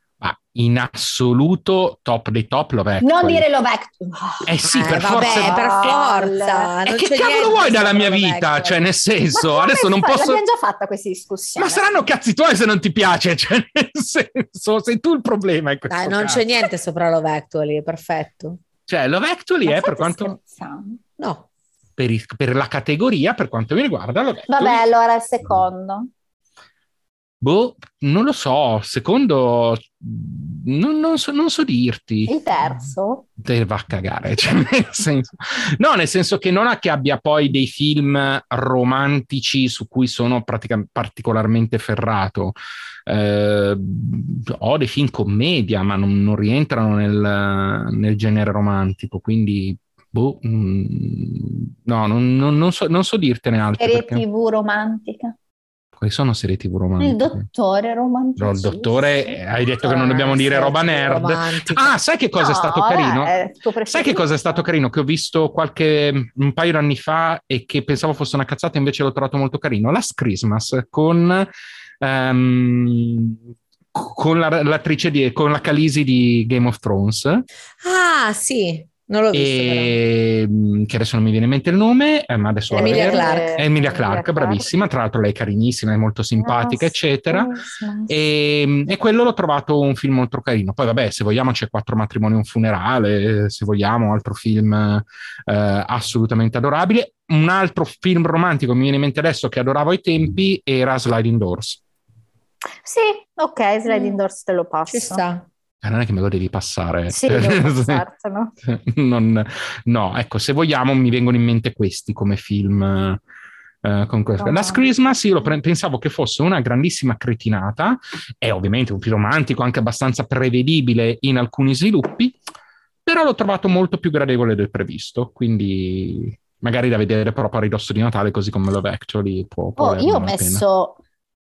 Eh, Ma in assoluto top dei top lo vecchio. Non dire Lovecchio. Eh sì, Eh, per vabbè, forza. per forza. Eh, Eh, non che c'è cavolo niente vuoi che dalla mia sono vita? vecchio. Cioè, nel senso, Ma adesso come non fai? posso... L'abbiamo già fatta questa discussione. Cioè, Ma saranno cazzi tuoi se non ti piace, cioè, nel senso, sei tu il problema in questo Dai, non caso. c'è niente sopra lo Vector lì, è perfetto. Cioè, lo vecchio lì Ma è state per quanto... scherzando? No, per, il- per la categoria, per quanto mi riguarda, lo metto Vabbè, lì. allora il secondo. Boh, non lo so, secondo... Non, non so, non so dirti. Il terzo. Te va a cagare, cioè, nel senso... No, nel senso che non è che abbia poi dei film romantici su cui sono pratica- particolarmente ferrato. Eh, ho dei film commedia, ma non, non rientrano nel, nel genere romantico, quindi... Boh, mm, no, non, non- non so, non so dirtene altri. Serie Eh, perché- TV romantica. Quali sono serie TV romantiche? Il dottore romantico. No, il dottore, eh, hai detto che non Ah, dobbiamo dire roba nerd. romantico. Ah, sai che cosa è stato carino? Sai Sai che cosa è stato carino? Che ho visto qualche mm, un paio di anni fa e che pensavo fosse una cazzata, invece l'ho trovato molto carino. Last Christmas con, ehm, con la- l'attrice di con la Calisi di Game of Thrones. Ah, sì, non l'ho visto. però. E, mh, che adesso non mi viene in mente il nome, eh, ma adesso vado a Emilia vedere. Clarke. Ah, È Emilia Clark, bravissima. Tra l'altro, lei è carinissima, è molto simpatica, eccetera. Ehm, E, e quello l'ho trovato un film molto carino. Poi, vabbè, se vogliamo, c'è Quattro matrimoni e un funerale. eh, Se vogliamo, altro film eh, assolutamente adorabile. Un altro film romantico mi viene in mente adesso che adoravo ai tempi era Sliding Doors. Sì, ok, Sliding Mm. Doors te lo Ci passo. sta. Eh, Non è che me lo devi passare. Sì, devo passartelo. Non- no, ecco, se vogliamo, mi vengono in mente questi come film. eh, con questo. No. Last Christmas io lo pre- pensavo che fosse una grandissima cretinata, è ovviamente un film romantico anche abbastanza prevedibile in alcuni sviluppi, però l'ho trovato molto più gradevole del previsto, quindi magari da vedere proprio a ridosso di Natale, così come Love Actually può, può Oh, valerne io ho la pena. messo